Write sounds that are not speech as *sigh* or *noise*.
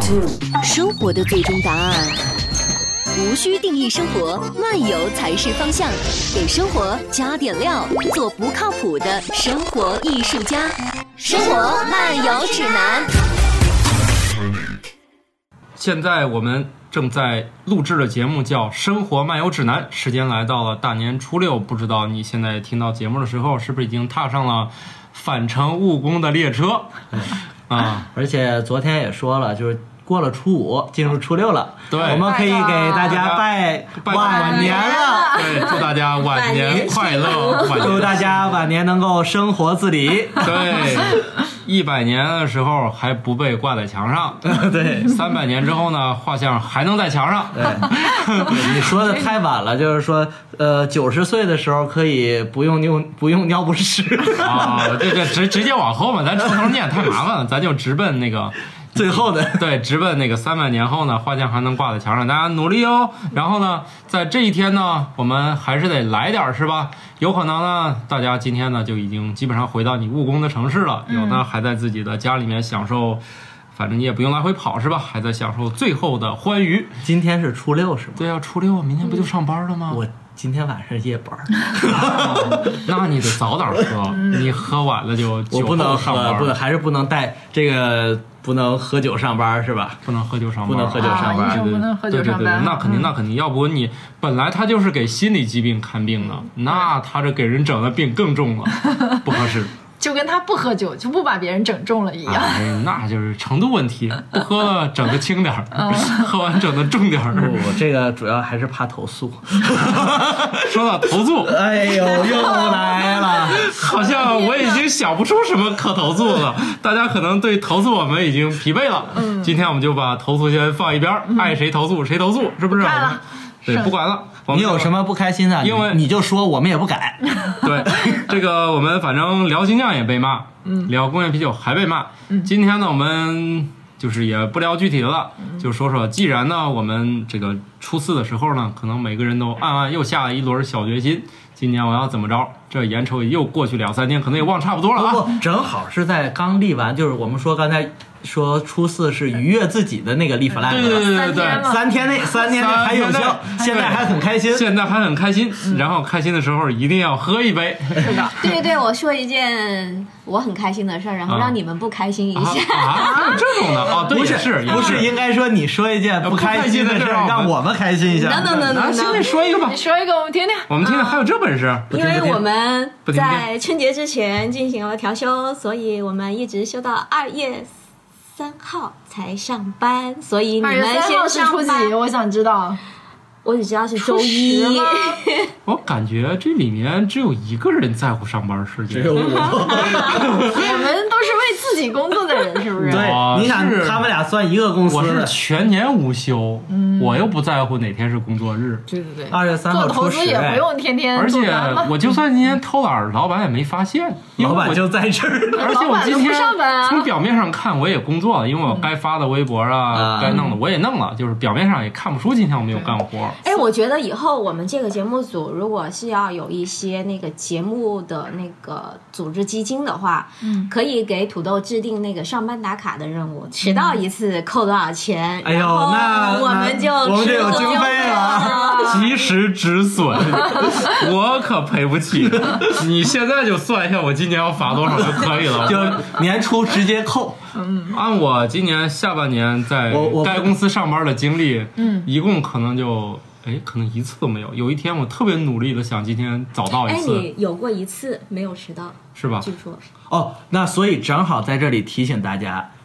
生活的最终答案。无需定义生活，漫游才是方向。给生活加点料，做不靠谱的生活艺术家。生活漫游指南。现在我们正在录制的节目叫《生活漫游指南》，时间来到了大年初六，不知道你现在听到节目的时候，是不是已经踏上了返程务工的列 *laughs* 车？啊，而且昨天也说了，就是过了初五，进入初六了，对我们可以给大家拜拜晚年了，对，祝大家晚年快 *laughs* 乐，晚祝年大家晚年能够生活自理。对，一百年的时候还不被挂在墙上， *laughs* 对，三百年之后呢，画像还能在墙上。你说的太晚了，就是说，呃，九十岁的时候可以不用尿不用尿不湿，啊，这个直直接往后嘛，咱从头念太麻烦了，咱就直奔那个。最后的 *laughs* 对，直奔那个三百年后呢，画像还能挂在墙上，大家努力哦。然后呢，在这一天呢，我们还是得来点儿，是吧？有可能呢，大家今天呢就已经基本上回到你务工的城市了，有呢还在自己的家里面享受，反正你也不用来回跑，是吧？还在享受最后的欢愉。今天是初六是吗？对啊，初六，明天不就上班了吗？嗯我今天晚上夜班儿，那你得早点喝，你喝晚了就我酒不后能上喝，班不能还是不能带这个，不能喝酒上班是吧？不能喝酒上班，不能喝酒上班嗯啊你就不能喝酒上班对对对，那肯定，那肯定，要不你本来他就是给心理疾病看病的，嗯那他这给人整的病更 *laughs* 重了，不合适。就跟他不喝酒就不把别人整中了一啊样。哎，那就是程度问题，不喝了整的轻 *laughs* 点哦儿， *laughs* 喝完整的重点不儿。，这个主要还是怕投诉。说到投诉，哎呦，又来了！好像我已经想不出什么可投诉了，嗯大家可能对投诉我们已经疲惫了。今天我们就把投诉先放一边嗯儿，爱谁投诉谁投诉，是不是？不干了对，是不管了。我你们有什么不开心的？因为你你就说，我们也不改。 *laughs* 对，这个我们反正聊精酿也被骂，嗯，聊工业啤酒还被骂。今天呢，我们就是也不聊具体的了，就说说，既然呢，我们这个初四的时候呢，可能每个人都暗暗又下了一轮小决心，今年我要怎么着？这眼瞅又过去两三天，可能也忘差不多了不啊。过正好是在刚立完，就是我们说刚才说初四是愉悦自己的那个立 flag，对对对对对三天了三天内三天内还有效，三现在还很开心。现在还很开心，然后开心的时候一定要喝一杯。对对对，我说一件我很开心的事儿，然后让你们不开心一啊下。啊，还有这种的啊，对，不也是是也不是，应该说你说一件不开心的不开心事的事儿儿，让我们开心一下。 *laughs* 等等等啊，等现在等，说一个吧你，说一个我们听听。我们听听还有这本事。因为我们不停不停在春节之前进行了调休，所以我们一直休到二月三号才上班，所以你二月们三号先是初上几？班。我想知道。我只知道是初周十一吗，我感觉这里面只有一个人在乎上班时间，我。我们都是为自己工作的 *laughs* 人，是不是？我对，你想是他们俩算一个公司我是的。全年无休，嗯我又不在乎哪天是工作日， *laughs* 对对对。二月三号做初投十资，也不哎用天天而做且单嘛。我就算今天偷懒儿，老板也没发现，因为老板我就在这儿呢。而且我今老板都天不上班啊从表面上看我也工作了，因为我该发的微博啊，嗯该弄的我也弄了，就是表面上也看不出今天我没有干啊活。哎，我觉得以后我们这个节目组如果是要有一些那个节目的那个组织基金的话，嗯，可以给土豆制定那个上班打卡的任务，迟到一次扣多少钱，哎呦，然后那我们就那我们就有吃喝经费啊了。及时止损， *laughs* 我可赔不 *laughs* 起。你现在就算一下我今年要罚多少就可以了。 *laughs* 就年初直接扣，按我今年下半年在我我该公司上班的经历，嗯，一共可能就哎，可能一次都没有。有一天我特别努力的想今天早到一哎，次，你有过一次没有迟到，是吧？据说哦，那所以正好在这里提醒大家，